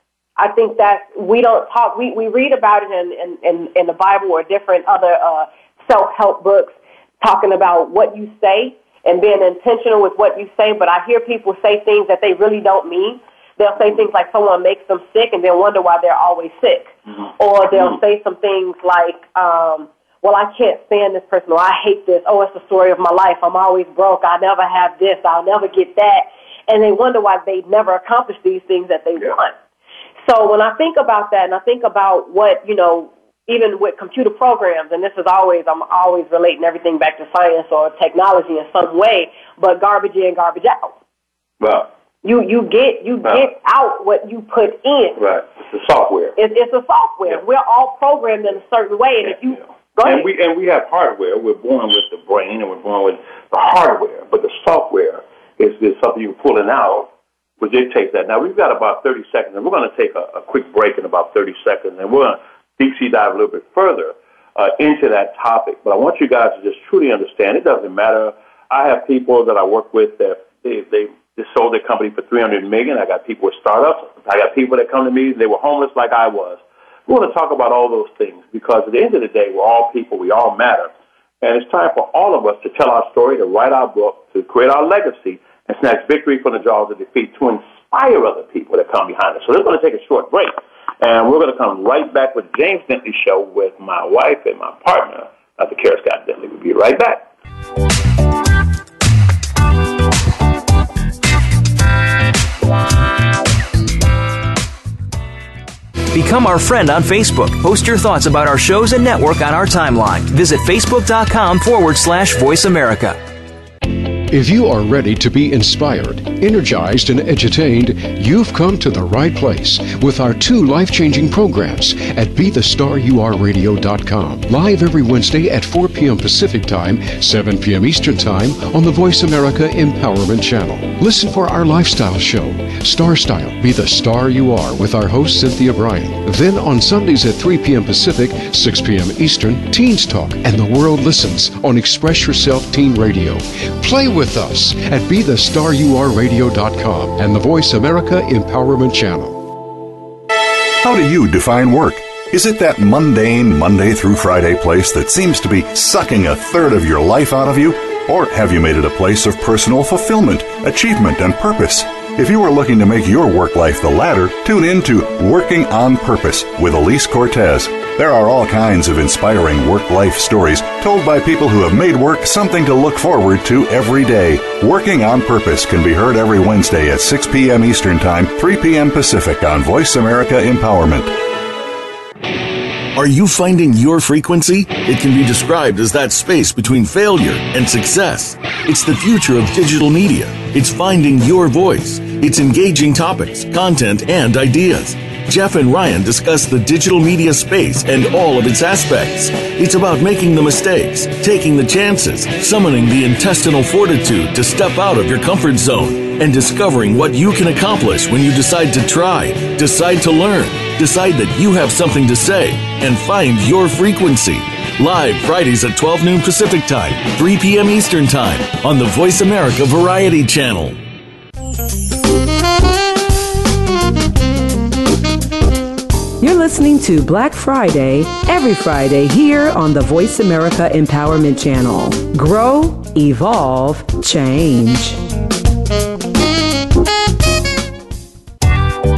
I think that we don't talk, we, we read about it in, in, in, in the Bible or different other uh, self-help books talking about what you say and being intentional with what you say, but I hear people say things that they really don't mean. They'll say things like someone makes them sick and then wonder why they're always sick. Or they'll say some things like, um, well, I can't stand this person, or I hate this. Oh, it's the story of my life. I'm always broke. I never have this. I'll never get that. And they wonder why they never accomplish these things that they Yeah. want. So when I think about that and I think about what, you know, even with computer programs, and this is always, I'm always relating everything back to science or technology in some way, but garbage in, garbage out. Well, You, you get, you Wow. get out what you put in. right. It's the software. It's, it's a software. Yeah. We're all programmed in a certain way, and if you, Yeah. go ahead. And we and we have hardware. We're born with the brain, and we're born with the hardware. But the software is, is something you're pulling out, which dictates that. Now we've got about 30 seconds, and we're going to take a, a quick break in about 30 seconds, and we're going to deep sea dive a little bit further uh, into that topic. But I want you guys to just truly understand. It doesn't matter. I have people that I work with that they they just sold their company for 300 million. I got people with startups. I got people that come to me. They were homeless like I was. We want to talk about all those things because at the end of the day, we're all people. We all matter. And it's time for all of us to tell our story, to write our book, to create our legacy, and snatch victory from the jaws of defeat to inspire other people that come behind us. So we're going to take a short break. And we're going to come right back with James Dentley Show with my wife and my partner, Dr. Kara Scott Dentley. We'll be right back. Become our friend on Facebook. Post your thoughts about our shows and network on our timeline. Visit facebook.com forward slash voice America. If you are ready to be inspired, energized, and entertained, you've come to the right place with our two life changing programs at BeTheStarYouAreRadio.com. Live every Wednesday at 4 p.m. Pacific Time, 7 p.m. Eastern Time on the Voice America Empowerment Channel. Listen for our lifestyle show, Star Style Be the Star You Are, with our host Cynthia Brian. Then on Sundays at 3 p.m. Pacific, 6 p.m. Eastern, Teens Talk and the World Listens on Express Yourself Teen Radio. Play with us at BeTheStarYouAreRadio.com and the Voice America Empowerment Channel. How do you define work? Is it that mundane Monday through Friday place that seems to be sucking a third of your life out of you? Or have you made it a place of personal fulfillment, achievement, and purpose? If you are looking to make your work life the latter, tune in to Working on Purpose with Elise Cortez. There are all kinds of inspiring work life stories told by people who have made work something to look forward to every day. Working on Purpose can be heard every Wednesday at 6 p.m. Eastern Time, 3 p.m. Pacific on Voice America Empowerment. Are you finding your frequency? It can be described as that space between failure and success. It's the future of digital media. It's finding your voice. It's engaging topics, content, and ideas. Jeff and Ryan discuss the digital media space and all of its aspects. It's about making the mistakes, taking the chances, summoning the intestinal fortitude to step out of your comfort zone, and discovering what you can accomplish when you decide to try, decide to learn, decide that you have something to say, and find your frequency. Live Fridays at 12 noon Pacific Time, 3 p.m. Eastern Time on the Voice America Variety Channel. You're listening to Black Friday every Friday here on the Voice America Empowerment Channel. Grow, evolve, change.